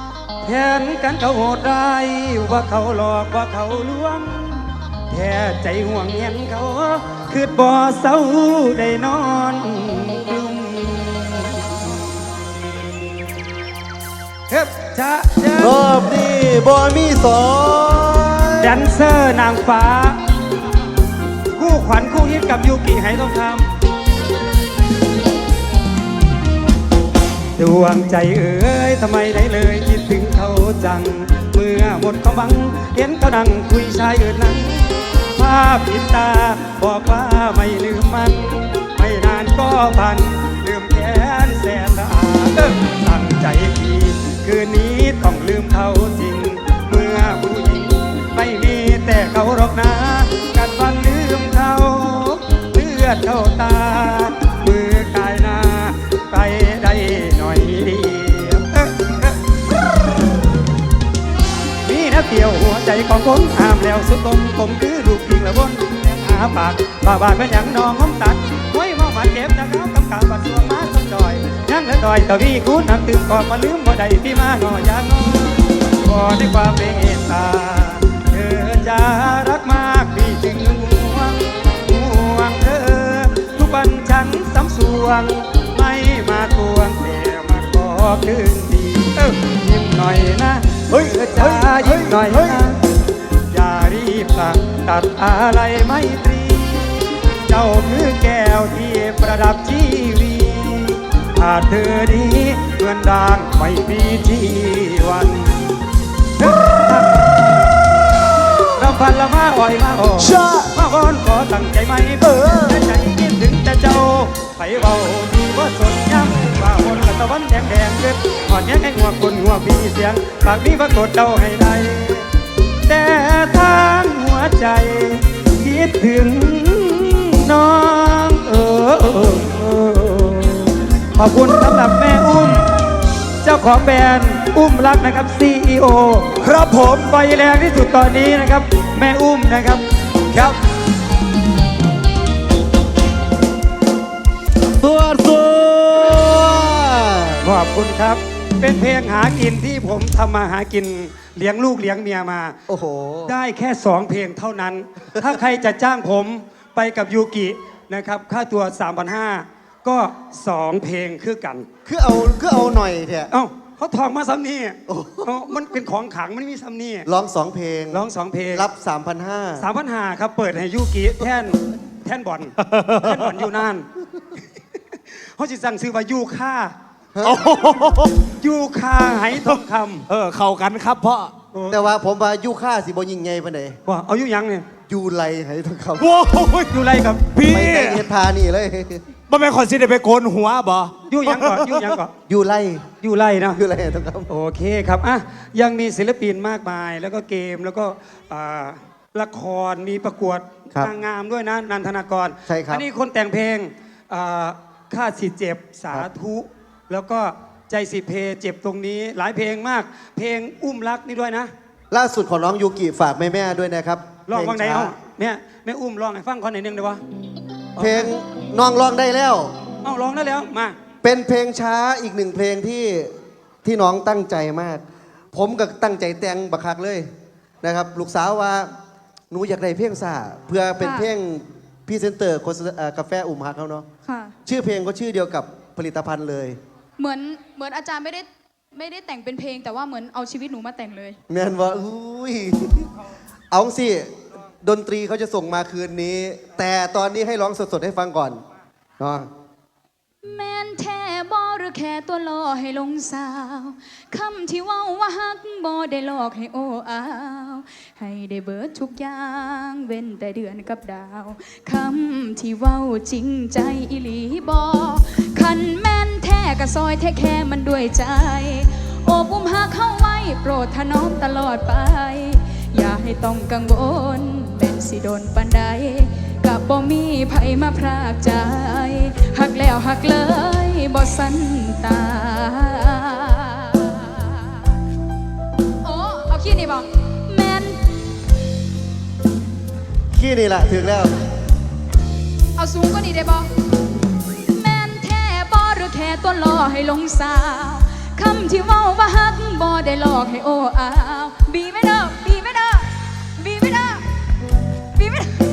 แทนกันเขาโหดร้ายว่าเขาหลอกว่าเขาลวง แท้ใจห่วงเห็นเขาคือบ่เศร้าได้นอนกลุ่มเฮ็บจะจะรอบนี้บอมีสอนแดนเซอร์นางฟ้า คู่ขวัญคู่ฮิตกับยูกิไหทองคำดวงใจเอ๋ยทำไมได้เลยคิดถึงเขา จัง เมื่อหมดความหวัง เห็นเขานั่งคุยชายอื่นนั้นภาพปิดตาบอกว่าไม่ลืมมัน ไม่นานก็พัน ลืมแค้นแสนสะอาดตั้งใจพี่คืนนี้ต้องลืมเขาจริง เมื่อผู้หญิง ไม่มีแต่เขาหรอกนะ กัดฟันลืมเขาเลือดเข้าตา ใจของผมห้ามแล้วสุดตมผมคือลูกพิงละบนแรงหาปากบาบาดเป็นอย่างนองห้องตัดไว้มามาเก็บนะครับกำกับบัดสัวมาสมดอยยังและดอยตะวีกูนักตื่นก่อนมาลืมบ่ได้พี่มาหน่อยอยางอก่อด้วยความเมตตาเธอจะรักมากพี่จึงห่วงห่วงเธอ ทุกวันฉันสำสวงไม่มาทวงแต่มาขอคืนดีเออยิ้มหน่อยนะ เฮ้ยเธอจะยิ้มหน่อยเฮ้ยนะอย่ารีบสั่งตัดอะไรไม่ตรี เจ้าคือแก้วที่ประดับชีวีถ้าเธอดีเงินดางไม่มีที่วันรำพันละมาอ่อยมาอ่อชามาวอนขอตั้งใจไหมเออแต่ใจคิดถึง แต่เจ้าไปเบาดีว่าสดย้ำว่าคนละตะวันแดงแดงเกิดอ่อนแย้งให้หัวคนหัวพี่เสียงปากนี้ปรากฏเดาให้ได้แต่ทางหัวใจคิดถึงน้องเออเออเออขอบคุณสำหรับแม่อุ้ม เจ้าของแบรนด์อุ้มรักนะครับ CEO ครับผมไฟแรงที่สุดตอนนี้นะครับ แม่อุ้มนะครับครับ คุณครับ เป็นเพลงหากินที่ผมทำมาหากินเลี้ยงลูกเลี้ยงเมียมา โอ้โห ได้แค่สองเพลงเท่านั้น ถ้าใครจะจ้างผมไปกับยูกินะครับ ค่าตัว3,500ก็สองเพลงคือกัน คือเอาคือเอาหน่อยเถอะ เอ้าเขาทองมาซ้ำนี่โอ้ เอ้ามันเป็นของขลังมันไม่มีซ้ำนี่ร้องสองเพลงร้องสองเพลง รับ 3,500 สามพันหาครับ เปิดให้ยูกิแท่นแท่นบอลแท่นบอลอยู่นั่นเขาจะสั่งซื้อว่ายูค่า ยูค่าไหทองคเออเข้ากันครับพ่อำแต่ว่าผมว่ายูค่าสิบ่ยิงไงปานใดว่าเอาอยู่ยังเนี่ยยูไรให้ต้องคำโว้ยอยู่ไรกับพี่ไม่ได้เฮ็ดทานี่เลยมันเป็นคนสิได้ไปโกนหัวบ่อยู่ยังก่อนอยู่ยังก่อนยูไรอยู่ไรนะยูไรให้ต้องคำโอเคครับอะยังมีศิลปินมากมาย แล้วก็เกมแล้วก็อ่าละครมีประกวดครับนางงามด้วยนะนันทนากรใช่ครับอันี้คนแต่งเพลงอ่าข้าสิเจ็บสาธุ แล้วก็ใจสิเพเจ็บตรงนี้ หลายเพลงมาก เพลงอุ้มรักนี่ด้วยนะล่าสุดของน้องยูกิฝากแม่ๆด้วยนะครับร้องว่างไหนเพลเอาช้เนี่ยแม่อุ้มร้องให้ฟังคนไหนอยหนึงได้ปะเพลงน้องร้องได้แล้ว เอาร้องได้แล้วมาเป็นเพลงช้าอีกหนึ่งเพลงที่ที่น้องตั้งใจมาก ผมก็ตั้งใจแต่งบักคักเลยนะครับ ลูกสาวว่าหนูอยากได้เพลงซาเพื่อเป็นค่ะเพลงพรี่เซนเตอร์โฆษณาเอ่อกาแฟอุ่มฮักเขาเนาะค่ะ ชื่อเพลงก็ชื่อเดียวกับผลิตภัณฑ์เลย เหมือนเหมือนอาจารย์ไม่ได้ไม่ได้แต่งเป็นเพลง แต่ว่าเหมือนเอาชีวิตหนูมาแต่งเลย แม่นว่าอุ้ย เอาสิ ดนตรีเขาจะส่งมาคืนนี้ แต่ตอนนี้ให้ร้องสดๆให้ฟังก่อนเนาะแม่นแท้บอหรือแค่ตัวล่อให้ลงสาว คำที่เว่าว่าฮักบอได้หลอกให้โอ้อาว ให้ได้เบิดทุกอย่าง เว้นแต่เดือนกับดาว คำที่เว้าจริงใจอีหลีบอคันแม่นแท้ กะซอยแท้แค่มันด้วยใจ โอบอุ้มหาเข้าไว้ โปรดถนอมตลอดไป อย่าให้ต้องกังวลเป็นสิโดนปันใดกับบ่มีไผมาพรากใจ หักแล้วหักเลยบ่สันตา โอ้ เอาขี้นี่บ่แม่นขี้นี่แหละถึงแล้ว เอาสูงก็นี่ได้บ่แม่น แท้บ่หรือแค่ตัวล่อให้หลงสาวคำที่เว้าว่าฮักบ่ได้หลอกให้โอ้อาวบีไม่เด้อบีไม่เด้อบีไม่เด้อบีไม่เด้อ